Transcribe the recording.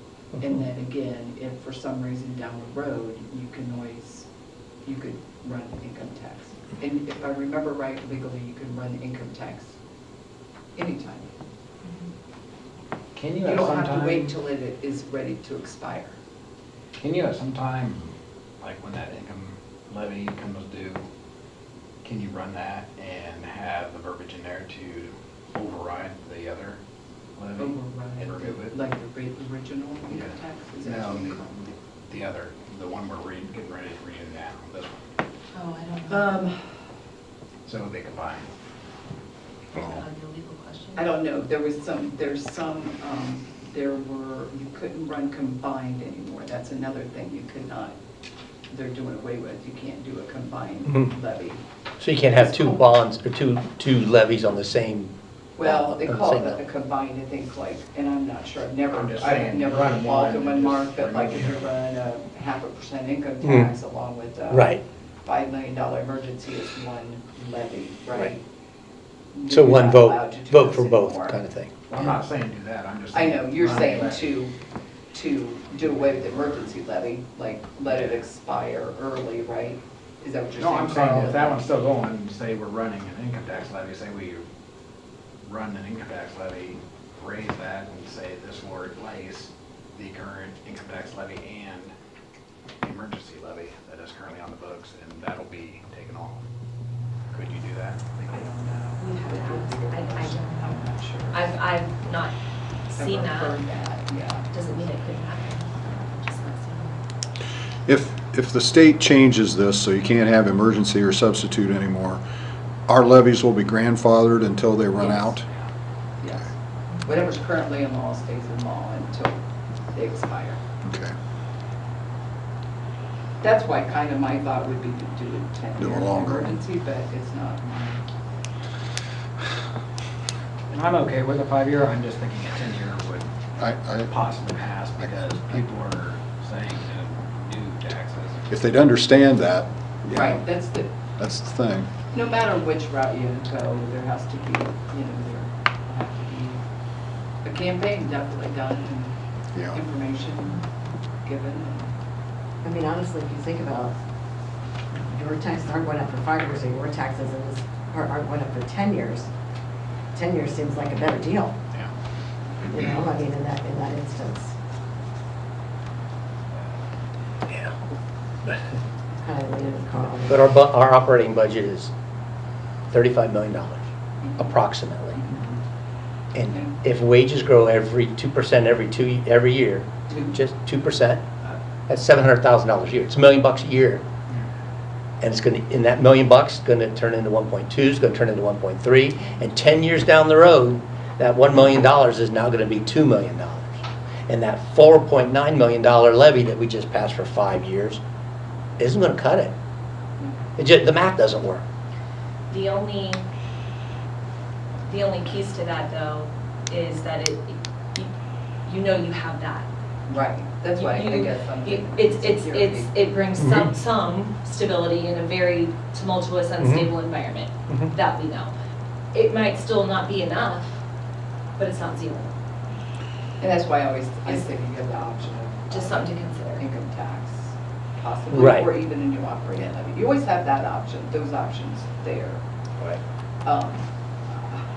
And then again, if for some reason down the road, you can always, you could run income tax. And if I remember right legally, you can run income tax anytime. Can You you at don't some have to wait time, till it is ready to expire. can you at some time, like when that income levy comes due, can you run that and have the verbiage in there to override the other levy? Override, And remove it? like the ri- original income Yeah. tax. Is that No, what you the- call it? the other, the one we're reading, getting ready to read now, this one. Oh, I don't know. Um, So they combine. Is that a legal question? I don't know, there was some, there's some, um, there were, you couldn't run combined anymore, that's another thing you could not, they're doing away with, you can't do a combined Mhm. levy. So you can't have two bonds or two, two levies on the same, Well, they I'm call it saying a combined, I think, like, and I'm not sure, I've never, I'm just I've saying, never run involved in one and one just mark, but like if remove you the other. run a half a percent income Mm. tax along with a Right. five million dollar emergency is one levy, right? Right. so You're one not allowed vote, to do vote those for both anymore. kind of thing. I'm not saying do that, I'm just. I know, you're run saying that. to, to do away with the emergency levy, like, let it expire early, right? Is that what you're saying? No, I'm saying Carl? if that one's still going, say we're running an income tax levy, say we run an income tax levy, raise that and say this will replace the current income tax levy and the emergency levy that is currently on the books and that'll be taken off. Could you do that? I don't know. We have to ask. I, I don't know. I'm not sure. I've, I've not seen Never that. heard that, yeah. Doesn't mean it couldn't happen. Just not seen If, if the state changes this, so you can't have emergency or substitute anymore, our levies will be grandfathered until they run Yes. out? Yes. Whatever's currently in law stays in law until they expire. Okay, That's why kind of my thought would be to do a Do a ten-year longer. emergency, but it's not mine. And I'm okay with a five-year, I'm just thinking a ten-year would I, I, possibly pass because people are saying to do taxes. if they'd understand that, you know, Right, that's the, that's the thing. no matter which route you go, there has to be, you know, there have to be a campaign definitely done and Yeah. information given. and- I mean, honestly, if you think about, it, your taxes aren't going up for five years, or your taxes in this part aren't going up for 10 years, 10 years seems like a better deal, Yeah. you know, I mean, in that, in that instance. Yeah. Kind of leaning with Carl. But our, bu- our operating budget is $35 million approximately. And if wages grow every 2%, every two, every year, Two. just 2%, that's $700,000 a year. It's a million bucks a year. And it's gonna, and that million bucks is gonna turn into 1.2, it's gonna turn into 1.3. And 10 years down the road, that $1 million is now gonna be $2 million. And that $4.9 million levy that we just passed for five years isn't gonna cut it. It ju- the math doesn't work. it. The only, the only piece to that though is that it, you- you know you have that. Right, that's why I You- guess I'm. you- thinking It's, it's, security. it's, it brings some, Mhm. some stability in a very tumultuous, unstable environment, Mhm. that we know. It might still not be enough, but it's not zero, And that's why I always, I say you have the option of. just something to consider. Income tax, possibly, Right. or even a new operating levy. You always have that option, those options there. Right. Um,